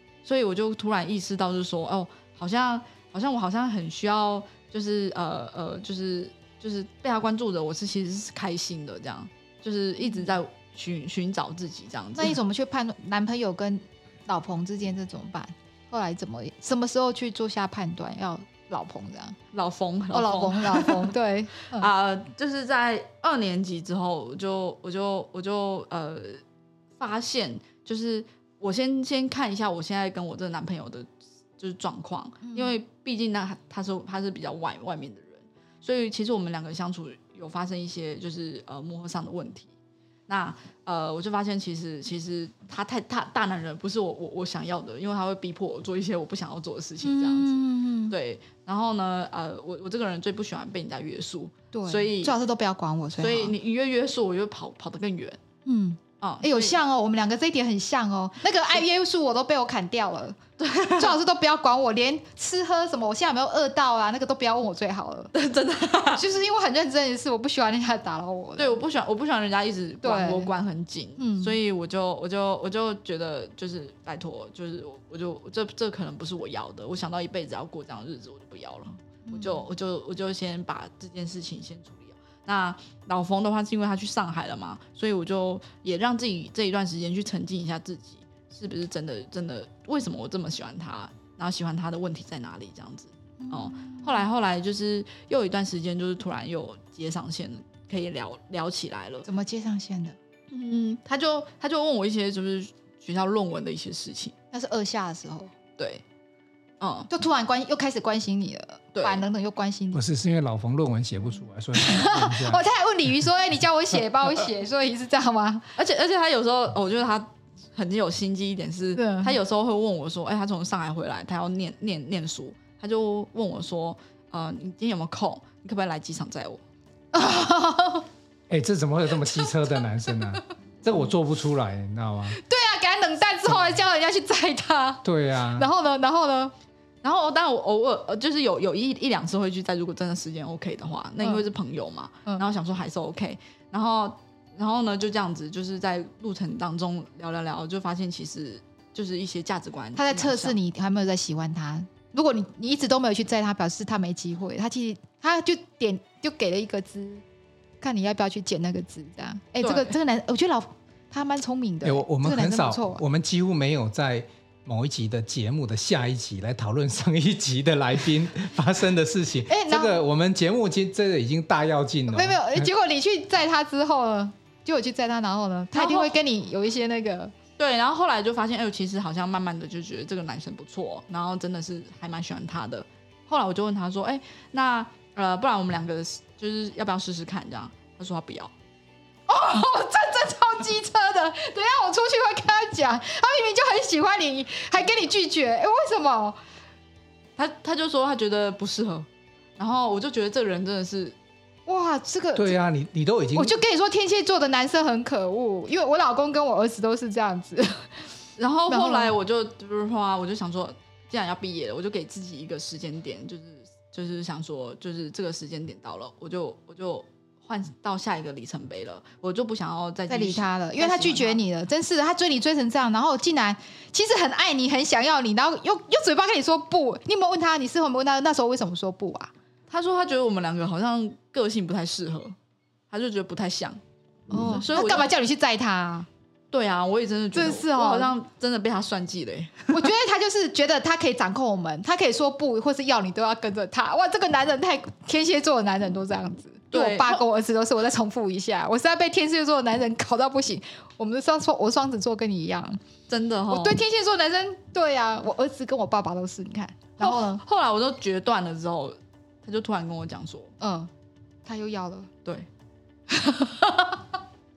所以我就突然意识到，就是说哦，好像好像我好像很需要，就是呃呃，就是就是被他关注着，我是其实是开心的，这样就是一直在寻寻找自己这样 嗯子那。你怎么去判断男朋友跟老彭之间这怎么办？后来怎么什么时候去做下判断？要老彭这样？老冯，哦，老冯彭，老 彭，对，啊、就是在二年级之后，我就我就我就呃发现，就是我先先看一下我现在跟我这个男朋友的，就是状况，因为毕竟那他是他是比较外外面的人，所以其实我们两个相处有发生一些就是呃磨合上的问题。那呃，我就发现其实其实他太大大男人不是我我我想要的，因为他会逼迫我做一些我不想要做的事情，这样子。嗯，对，然后呢，呃，我我这个人最不喜欢被人家约束，对，所以最好是都不要管我，所以以好你一约约束，我就跑跑得更远嗯，啊。哎，有所以像哦，我们两个这一点很像哦。那个爱约束我都被我砍掉了，对，最好是都不要管我，连吃喝什么，我现在有没有饿到啊，那个都不要问我最好了。 真的，就是因为我很认真的事，我不喜欢人家打扰我。对，，我不喜欢，我不喜欢人家一直管对我管很紧，嗯所以我就我就我就觉得就是拜托，就是我我就这这可能不是我要的，我想到一辈子要过这样的日子，我就不要了，我就我就我就先把这件事情先处理好。那老冯的话是因为他去上海了嘛，所以我就也让自己这一段时间去沉浸一下自己，是不是真的真的为什么我这么喜欢他，然后喜欢他的问题在哪里这样子。哦，后来后来就是又有一段时间，就是突然又接上线了，可以聊聊起来了。怎么接上线的？嗯，他就他就问我一些就是学校论文的一些事情，那是二下的时候，对，嗯，就突然关又开始关心你了，对反等等又关心你不。是，是因为老冯论文写不出来，所以问一下 哦，他还问鲤鱼说：“哎、你教我写，帮我写。”所以是这样吗？而且而且他有时候，哦我觉得他很有心机一点是对啊，他有时候会问我说，哎、他从上海回来，他要念念念书，他就问我说，呃，你今天有没有空？你可不可以来机场载我？哎、这怎么会有这么机车的男生呢、这我做不出来，你知道吗？对啊，给他冷淡之后，还叫人家去载他。对啊呀、然后呢？然后呢？然后，哦当然我偶尔呃，就是有有一一两次会去在，如果真的时间 OK 的话，那因为是朋友嘛，嗯然后想说还是 OK，然后然后呢就这样子，就是在路程当中聊聊聊，就发现其实就是一些价值观，他在测试，你还没有在喜欢他。如果你你一直都没有去载他，表示他没机会。他其实他就点就给了一个字，看你要不要去捡那个字，这样。哎、对这个这个男，我觉得老他蛮聪明的、哎，我我们这个男很生少不错，啊我们几乎没有在某一集的节目的下一集来讨论上一集的来宾 发生的事情。哎这然后个我们节目其实这个已经大要进了。没有没有，哎结果你去载他之后呢，就我去载他，然后呢，他一定然后会跟你有一些那个，对，然后后来就发现，哎、呦，其实好像慢慢的就觉得这个男生不错，然后真的是还蛮喜欢他的。后来我就问他说，哎、那呃，不然我们两个就是要不要试试看这样？他说他不要， 哦，这这超机车的。等一下我出去会跟他讲，他明明就很喜欢你，还跟你拒绝，哎、为什么？他他就说他觉得不适合，然后我就觉得这个人真的是。哇，这个哎对呀、你你都已经我就跟你说，天蝎座的男生很可恶，因为我老公跟我儿子都是这样 子。然后然后后呢来我就就是说啊，我就想说，既然要毕业了，我就给自己一个时间点，就是就是想说，就是这个时间点到了，我就我就换到下一个里程碑了，我就不想要再再继续理他了，再因为他拒喜绝欢他。你了，真是的，他追你追成这样，然后竟然其实很爱你，很想要你，然后又又嘴巴跟你说不，你有没有问他？你事后有没有问他那时候为什么说不啊？他说他觉得我们两个好像个性不太适合，他就觉得不太像。哦，所以他我干就嘛叫你去载他、啊？对啊，我也真的觉得真是我哦我好像真的被他算计了耶。 我觉得他就是觉得他可以掌控我们，他可以说不或是要你都要跟着他。哇，这个男人太天蝎座的男人都这样子。对我爸跟我儿子都是，我再重复一下，我实在被天蝎座的男人搞到不行。我们双双我双子座跟你一样，真的哈、我对天蝎座男生，对呀、我儿子跟我爸爸都是，你看，然后呢，后来我就决断了之后，他就突然跟我讲说，嗯，他又要了，对，